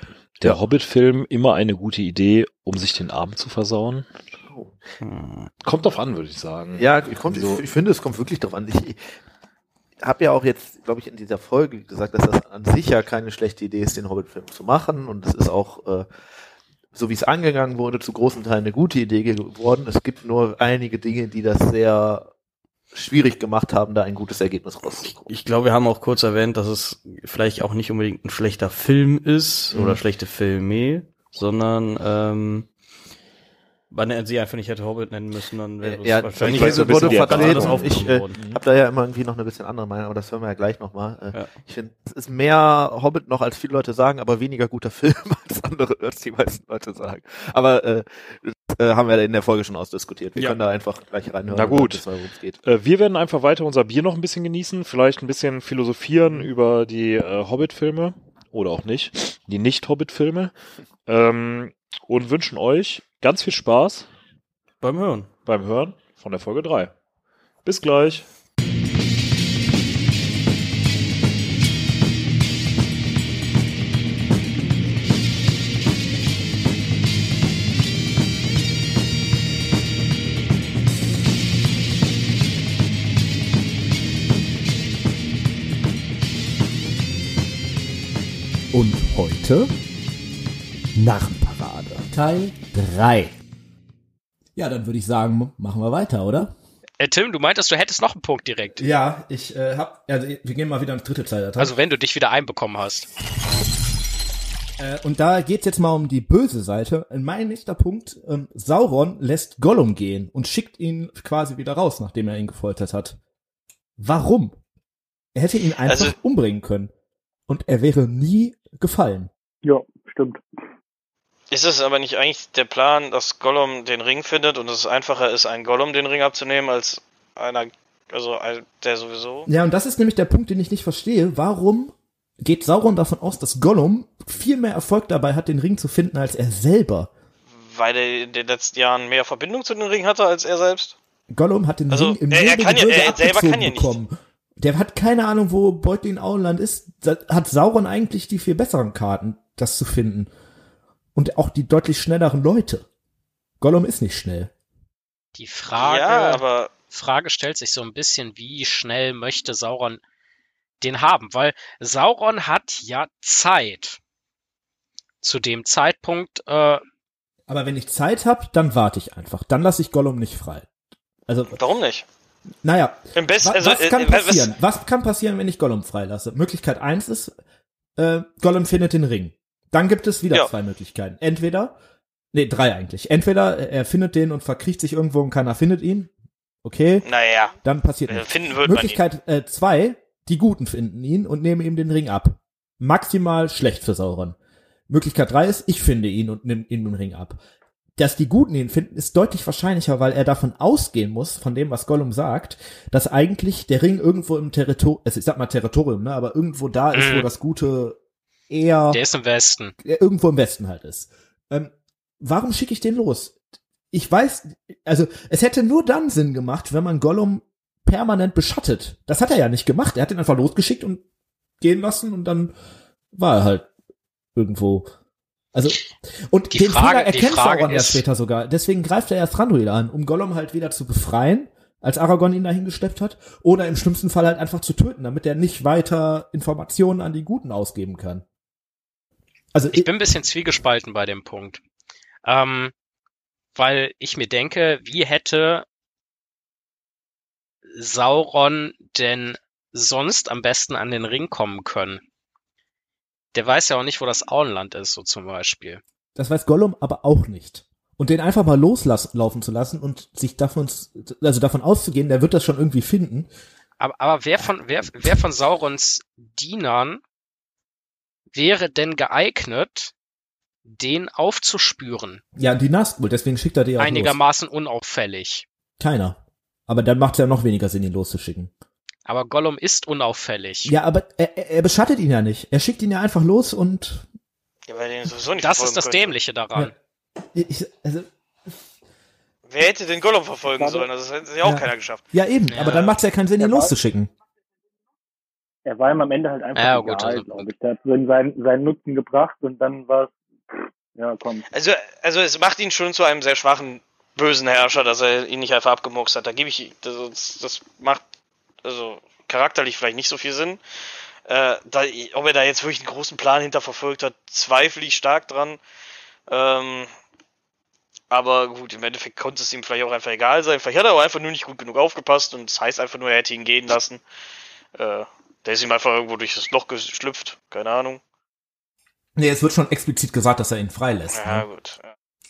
Der Ja. Hobbit-Film immer eine gute Idee, um sich den Abend zu versauen? Hm. Kommt drauf an, würde ich sagen. Ja, ich, kommt, So. ich, ich finde, es kommt wirklich drauf an. Ich habe ja auch jetzt, glaube ich, in dieser Folge gesagt, dass das an sich ja keine schlechte Idee ist, den Hobbit-Film zu machen. Und es ist auch, äh, so wie es angegangen wurde, zu großen Teilen eine gute Idee geworden. Es gibt nur einige Dinge, die das sehr schwierig gemacht haben, da ein gutes Ergebnis rauszukommen. Ich glaube, wir haben auch kurz erwähnt, dass es vielleicht auch nicht unbedingt ein schlechter Film ist Mhm. oder schlechte Filme, sondern ähm, man sie einfach nicht hätte Hobbit nennen müssen, dann wäre es Ja, wahrscheinlich ich weiß, so ein bisschen wurde vertreten. Ich äh, habe da ja immer irgendwie noch eine bisschen andere Meinung, aber das hören wir ja gleich nochmal. Äh, Ja. Ich finde, es ist mehr Hobbit noch, als viele Leute sagen, aber weniger guter Film als andere, als die meisten Leute sagen. Aber äh, das äh, haben wir in der Folge schon ausdiskutiert. Wir Ja. können da einfach gleich reinhören. Na gut. geht. Äh, wir werden einfach weiter unser Bier noch ein bisschen genießen, vielleicht ein bisschen philosophieren über die äh, Hobbit-Filme oder auch nicht, die Nicht-Hobbit-Filme ähm, und wünschen euch ganz viel Spaß beim Hören. Beim Hören von der Folge 3. Bis gleich. Und heute Narren. Teil 3. Ja, dann würde ich sagen, machen wir weiter, oder? Äh, Tim, du meintest, du hättest noch einen Punkt direkt. Ja, ich äh, hab, also wir gehen mal wieder ins dritte Zeitalter. Also wenn du dich wieder einbekommen hast. Äh, und da geht's jetzt mal um die böse Seite. Mein nächster Punkt, ähm, Sauron lässt Gollum gehen und schickt ihn quasi wieder raus, nachdem er ihn gefoltert hat. Warum? Er hätte ihn einfach Also- umbringen können. Und er wäre nie gefallen. Ja, stimmt. Ist es aber nicht eigentlich der Plan, dass Gollum den Ring findet und es einfacher ist, einen Gollum den Ring abzunehmen, als einer, also der sowieso? Ja, und das ist nämlich der Punkt, den ich nicht verstehe. Warum geht Sauron davon aus, dass Gollum viel mehr Erfolg dabei hat, den Ring zu finden, als er selber? Weil er in den letzten Jahren mehr Verbindung zu dem Ring hatte als er selbst? Gollum hat den Also, Ring im er- er kann ja- er selber kann ja nicht. bekommen. Der hat keine Ahnung, wo Beutlin Auenland ist. Da hat Sauron eigentlich die viel besseren Karten, das zu finden. Und auch die deutlich schnelleren Leute. Gollum ist nicht schnell. Die Frage, Ja, aber Frage stellt sich so ein bisschen, wie schnell möchte Sauron den haben? Weil Sauron hat ja Zeit. Zu dem Zeitpunkt, äh, Aber wenn ich Zeit habe, dann warte ich einfach. Dann lasse ich Gollum nicht frei. Also, warum nicht? naja, Im besten, Wa- also, was äh, kann äh, was- passieren? Was kann passieren, wenn ich Gollum freilasse? Möglichkeit eins ist, äh, Gollum findet den Ring. Dann gibt es wieder Ja. zwei Möglichkeiten. Entweder, nee, drei eigentlich. Entweder äh, er findet den und verkriecht sich irgendwo und keiner findet ihn. Okay, Naja, dann passiert nichts. finden wird man ihn. Möglichkeit äh, zwei, die Guten finden ihn und nehmen ihm den Ring ab. Maximal schlecht für Sauron. Möglichkeit drei ist, ich finde ihn und nehme ihm den Ring ab. Dass die Guten ihn finden, ist deutlich wahrscheinlicher, weil er davon ausgehen muss, von dem, was Gollum sagt, dass eigentlich der Ring irgendwo im Territorium, also ich sag mal Territorium, ne, aber irgendwo da ist, wo Mhm. das Gute eher der ist im Westen. irgendwo im Westen halt ist. Ähm, warum schicke ich den los? Ich weiß, also es hätte nur dann Sinn gemacht, wenn man Gollum permanent beschattet. Das hat er ja nicht gemacht. Er hat ihn einfach losgeschickt und gehen lassen und dann war er halt irgendwo. Also und Die den Frage- Fehler erkennt Sauron ja später sogar. Deswegen greift er erst Randuil an, um Gollum halt wieder zu befreien, als Aragorn ihn dahin geschleppt hat, oder im schlimmsten Fall halt einfach zu töten, damit er nicht weiter Informationen an die Guten ausgeben kann. Also Ich bin ein bisschen zwiegespalten bei dem Punkt. Ähm, weil ich mir denke, wie hätte Sauron denn sonst am besten an den Ring kommen können? Der weiß ja auch nicht, wo das Auenland ist, so zum Beispiel. Das weiß Gollum aber auch nicht. Und den einfach mal loslaufen zu lassen und sich davon, also davon auszugehen, der wird das schon irgendwie finden. Aber, aber wer von, wer, wer von Saurons Dienern wäre denn geeignet, den aufzuspüren? Ja, die Nazgul, deswegen schickt er die auch los. Einigermaßen unauffällig. Keiner. Aber dann macht es ja noch weniger Sinn, ihn loszuschicken. Aber Gollum ist unauffällig. Ja, aber er, er beschattet ihn ja nicht. Er schickt ihn ja einfach los und Ja, weil er den sowieso nicht Das ist das könnte. Dämliche daran. ich, also, Wer hätte den Gollum verfolgen sollen? Also, das hätte ja auch Ja. keiner geschafft. ja eben, Ja. aber dann macht es ja keinen Sinn, ihn loszuschicken. Er war ihm am Ende halt einfach Ja, gut, egal, also- glaube ich. Der hat so in seinen, seinen Nutzen gebracht und dann war es, ja, komm. Also, also es macht ihn schon zu einem sehr schwachen, bösen Herrscher, dass er ihn nicht einfach abgemurkst hat. Da gebe ich, das, das macht also charakterlich vielleicht nicht so viel Sinn. Äh, da, ob er da jetzt wirklich einen großen Plan hinter verfolgt hat, zweifle ich stark dran. Ähm, aber gut, im Endeffekt konnte es ihm vielleicht auch einfach egal sein. Vielleicht hat er auch einfach nur nicht gut genug aufgepasst und das heißt einfach nur, er hätte ihn gehen lassen. Äh, der ist ihm einfach irgendwo durch das Loch geschlüpft. Keine Ahnung. Nee, es wird schon explizit gesagt, dass er ihn freilässt. Ja, Ne? gut. Ja.